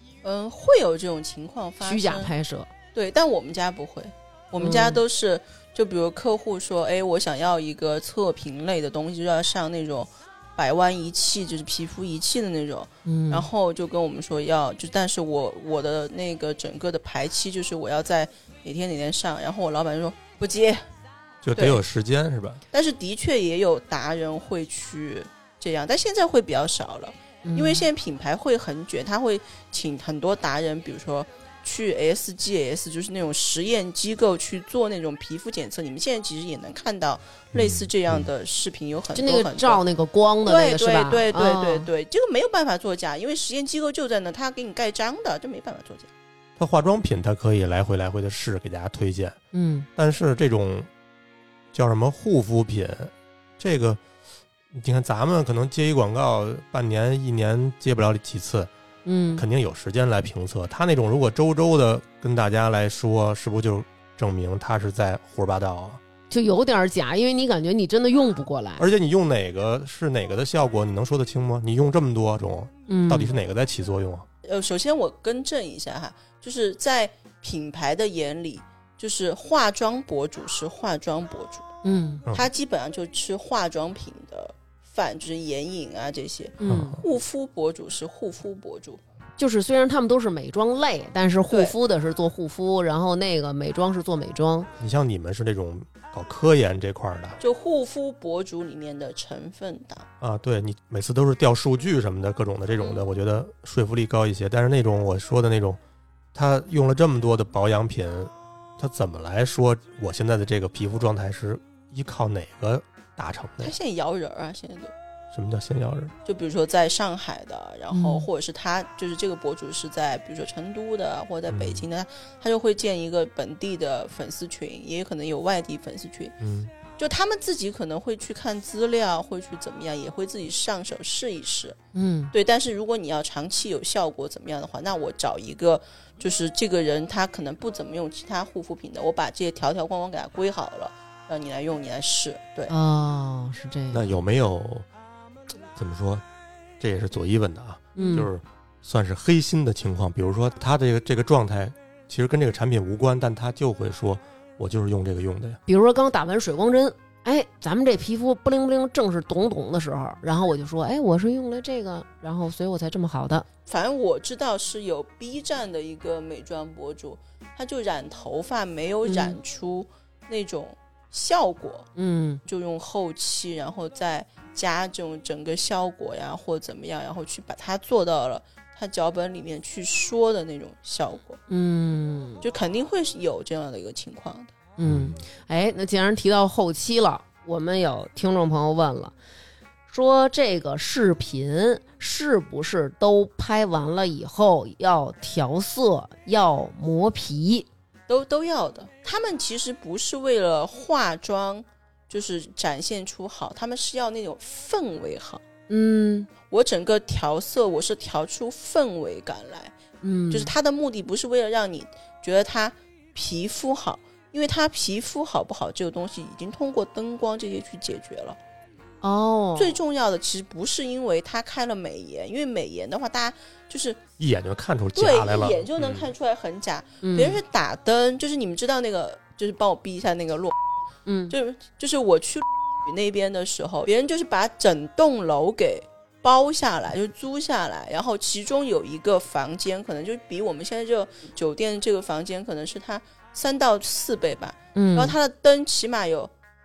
嗯，会有这种情况发生，虚假拍摄，对，但我们家不会，我们家嗯都是、就比如客户说，哎，我想要一个测评类的东西，就要上那种百万仪器，就是皮肤仪器的那种，嗯，然后就跟我们说要就，但是我我的那个整个的排期就是我要在哪天哪天上，然后我老板就说不接，就得有时间是吧？但是的确也有达人会去这样，但现在会比较少了，嗯因为现在品牌会很卷，他会请很多达人，比如说去 SGS，就是那种实验机构去做那种皮肤检测。你们现在其实也能看到类似这样的视频，有很嗯就多那很个多。照那个光的那对个是对吧？对对啊对对，这个没有办法作假，因为实验机构就在那，他给你盖章的，这没办法作假。它化妆品它可以来回来回的试，给大家推荐。嗯，但是这种叫什么护肤品，这个你看咱们可能接一广告，半年一年接不了几次，嗯肯定有时间来评测。他那种如果周周的跟大家来说，是不是就证明他是在胡说八道啊？就有点假，因为你感觉你真的用不过来。而且你用哪个是哪个的效果，你能说得清吗？你用这么多种，嗯，到底是哪个在起作用啊？呃，首先我更正一下哈，就是在品牌的眼里，就是化妆博主是化妆博主，嗯嗯他基本上就吃化妆品的饭，就是眼影啊这些。嗯，护肤博主是护肤博主，就是虽然他们都是美妆类，但是护对肤的是做护肤，然后那个美妆是做美妆。你像你们是那种搞科研这块儿的就护肤博主里面的成分党。啊，对你每次都是调数据什么的，各种的这种的，我觉得说服力高一些。但是那种我说的那种，他用了这么多的保养品，他怎么来说我现在的这个皮肤状态是依靠哪个达成他的呀？现在摇人儿啊，现在都什么叫先要人？就比如说在上海的，然后嗯或者是他就是这个博主是在比如说成都的或者在北嗯京的，他就会建一个本地的粉丝群，也有可能有外地粉丝群。嗯，就他们自己可能会去看资料，会去怎么样，也会自己上手试一试。嗯对，但是如果你要长期有效果怎么样的话，那我找一个就是这个人他可能不怎么用其他护肤品的，我把这些条条框框给他归好了，让你来用，你来试。对，哦，是这样。那有没有怎么说？这也是左一问的啊，嗯，就是算是黑心的情况。比如说他这个这个状态其实跟这个产品无关，但他就会说我就是用这个用的呀。比如说刚打完水光针，哎，咱们这皮肤不灵不灵，正是懂懂的时候，然后我就说，哎，我是用了这个，然后所以我才这么好的。反正我知道是有 B 站的一个美妆博主，他就染头发没有染嗯出那种效果，嗯就用后期，然后再加这种整个效果呀，或怎么样，然后去把它做到了它脚本里面去说的那种效果，嗯就肯定会是有这样的一个情况的。嗯，哎，那既然提到后期了，我们有听众朋友问了，说这个视频是不是都拍完了以后要调色、要磨皮？都都要的。他们其实不是为了化妆，就是展现出好，他们是要那种氛围好。嗯我整个调色，我是调出氛围感来，嗯，就是它的目的不是为了让你觉得它皮肤好，因为它皮肤好不好这个东西已经通过灯光这些去解决了。哦，最重要的其实不是因为他开了美颜，因为美颜的话，大家就是一眼就看出假对来了，一眼就能嗯看出来很假。嗯别人是打灯，就是你们知道那个，就是帮我逼一下那个落，嗯就是就是我去那边的时候，别人就是把整栋楼给包下来，就是租下来，然后其中有一个房间，可能就比我们现在这个酒店这个房间可能是它三到四倍吧，嗯，然后它的灯起码有，